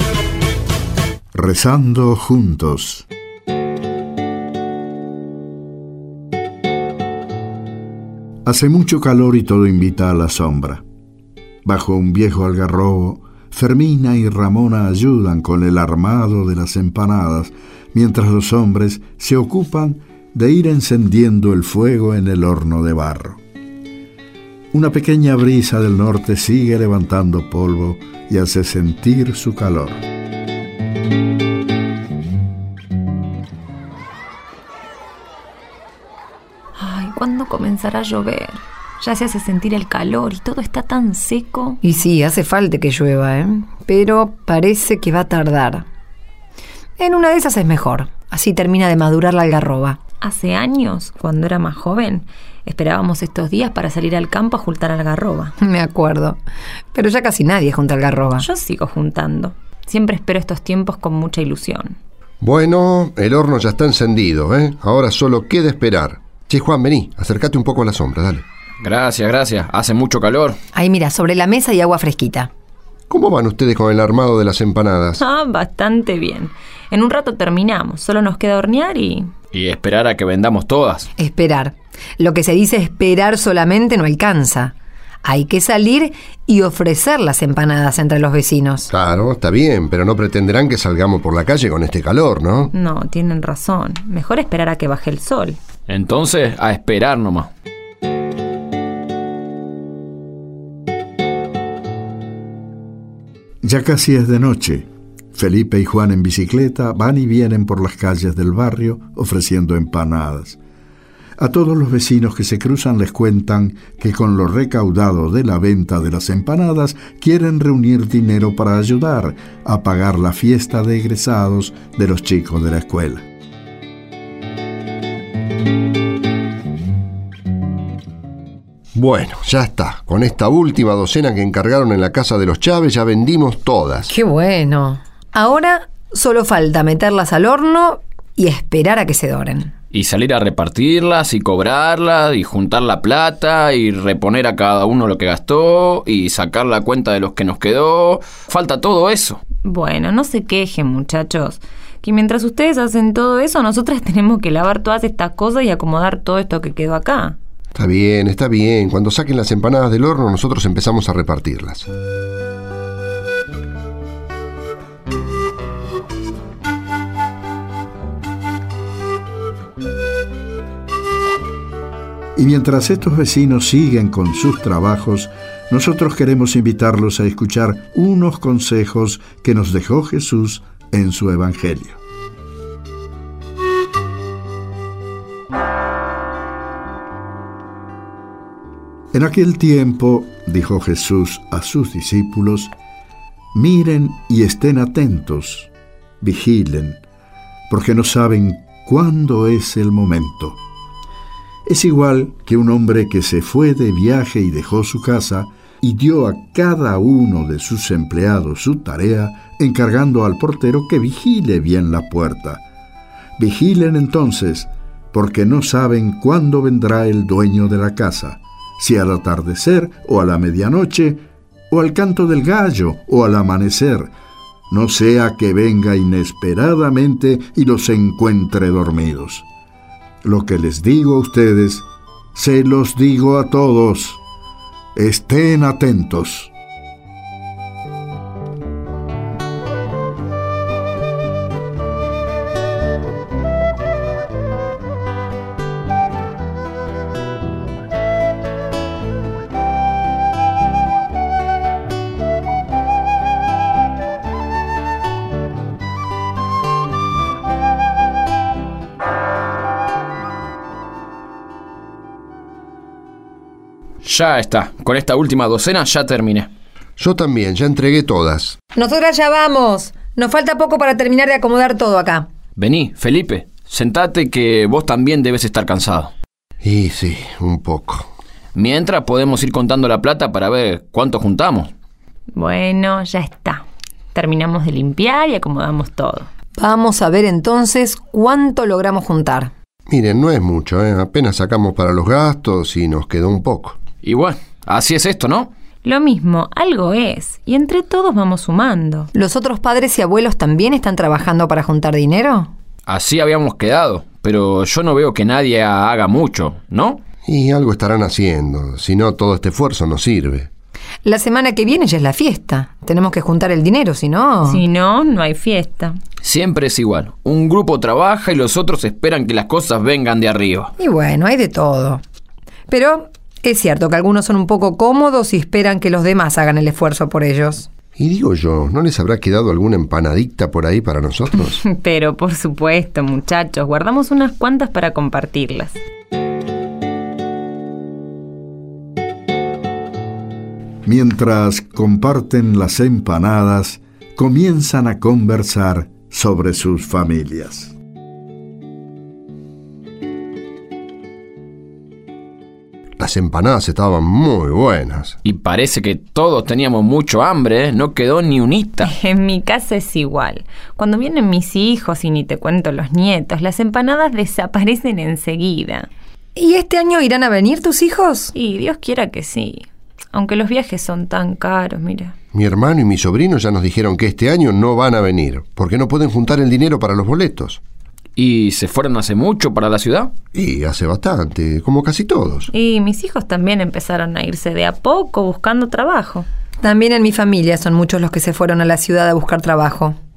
Rezando juntos. Hace mucho calor y todo invita a la sombra. Bajo un viejo algarrobo, Fermina y Ramona ayudan con el armado de las empanadas, mientras los hombres se ocupan de ir encendiendo el fuego en el horno de barro. Una pequeña brisa del norte sigue levantando polvo y hace sentir su calor. Ay, ¿cuándo comenzará a llover? Ya se hace sentir el calor y todo está tan seco. Y sí, hace falta que llueva, ¿eh? Pero parece que va a tardar. En una de esas es mejor. Así termina de madurar la algarroba. Hace años, cuando era más joven, esperábamos estos días para salir al campo a juntar algarroba. Me acuerdo. Pero ya casi nadie junta algarroba. Yo sigo juntando. Siempre espero estos tiempos con mucha ilusión. Bueno, el horno ya está encendido, ¿eh? Ahora solo queda esperar. Che, Juan, vení, acércate un poco a la sombra, dale. Gracias, gracias. Hace mucho calor. Ahí mira, sobre la mesa hay agua fresquita. ¿Cómo van ustedes con el armado de las empanadas? Ah, bastante bien. En un rato terminamos. Solo nos queda hornear y... Y esperar a que vendamos todas. Esperar. Lo que se dice esperar solamente no alcanza. Hay que salir y ofrecer las empanadas entre los vecinos. Claro, está bien, pero no pretenderán que salgamos por la calle con este calor, ¿no? No, tienen razón. Mejor esperar a que baje el sol. Entonces, a esperar nomás. Ya casi es de noche. Felipe y Juan en bicicleta van y vienen por las calles del barrio ofreciendo empanadas. A todos los vecinos que se cruzan les cuentan que con lo recaudado de la venta de las empanadas quieren reunir dinero para ayudar a pagar la fiesta de egresados de los chicos de la escuela. Bueno, ya está. Con esta última docena que encargaron en la casa de los Chávez ya vendimos todas. Qué bueno. Ahora solo falta meterlas al horno y esperar a que se doren. Y salir a repartirlas y cobrarlas y juntar la plata y reponer a cada uno lo que gastó y sacar la cuenta de los que nos quedó. Falta todo eso. Bueno, no se quejen, muchachos. Que mientras ustedes hacen todo eso, nosotras tenemos que lavar todas estas cosas y acomodar todo esto que quedó acá. Está bien, está bien. Cuando saquen las empanadas del horno, nosotros empezamos a repartirlas. Y mientras estos vecinos siguen con sus trabajos, nosotros queremos invitarlos a escuchar unos consejos que nos dejó Jesús en su Evangelio. En aquel tiempo, dijo Jesús a sus discípulos, miren y estén atentos, vigilen, porque no saben cuándo es el momento. Es igual que un hombre que se fue de viaje y dejó su casa y dio a cada uno de sus empleados su tarea, encargando al portero que vigile bien la puerta. Vigilen entonces, porque no saben cuándo vendrá el dueño de la casa si al atardecer o a la medianoche, o al canto del gallo o al amanecer, no sea que venga inesperadamente y los encuentre dormidos. Lo que les digo a ustedes, se los digo a todos. Estén atentos. Ya está. Con esta última docena ya terminé. Yo también, ya entregué todas. Nosotras ya vamos. Nos falta poco para terminar de acomodar todo acá. Vení, Felipe. Sentate que vos también debes estar cansado. Y sí, un poco. Mientras podemos ir contando la plata para ver cuánto juntamos. Bueno, ya está. Terminamos de limpiar y acomodamos todo. Vamos a ver entonces cuánto logramos juntar. Miren, no es mucho, ¿eh? apenas sacamos para los gastos y nos quedó un poco. Y bueno, Así es esto, ¿no? Lo mismo, algo es, y entre todos vamos sumando. ¿Los otros padres y abuelos también están trabajando para juntar dinero? Así habíamos quedado, pero yo no veo que nadie haga mucho, ¿no? Y algo estarán haciendo, si no todo este esfuerzo no sirve. La semana que viene ya es la fiesta. Tenemos que juntar el dinero, si no... Si no, no hay fiesta. Siempre es igual. Un grupo trabaja y los otros esperan que las cosas vengan de arriba. Y bueno, hay de todo. Pero es cierto que algunos son un poco cómodos y esperan que los demás hagan el esfuerzo por ellos. Y digo yo, ¿no les habrá quedado alguna empanadita por ahí para nosotros? Pero por supuesto, muchachos, guardamos unas cuantas para compartirlas. Mientras comparten las empanadas, comienzan a conversar sobre sus familias. Las empanadas estaban muy buenas. Y parece que todos teníamos mucho hambre, ¿eh? no quedó ni unita. En mi casa es igual. Cuando vienen mis hijos y ni te cuento los nietos, las empanadas desaparecen enseguida. ¿Y este año irán a venir tus hijos? Y Dios quiera que sí. Aunque los viajes son tan caros, mira. Mi hermano y mi sobrino ya nos dijeron que este año no van a venir, porque no pueden juntar el dinero para los boletos. ¿Y se fueron hace mucho para la ciudad? Y hace bastante, como casi todos. Y mis hijos también empezaron a irse de a poco buscando trabajo. También en mi familia son muchos los que se fueron a la ciudad a buscar trabajo.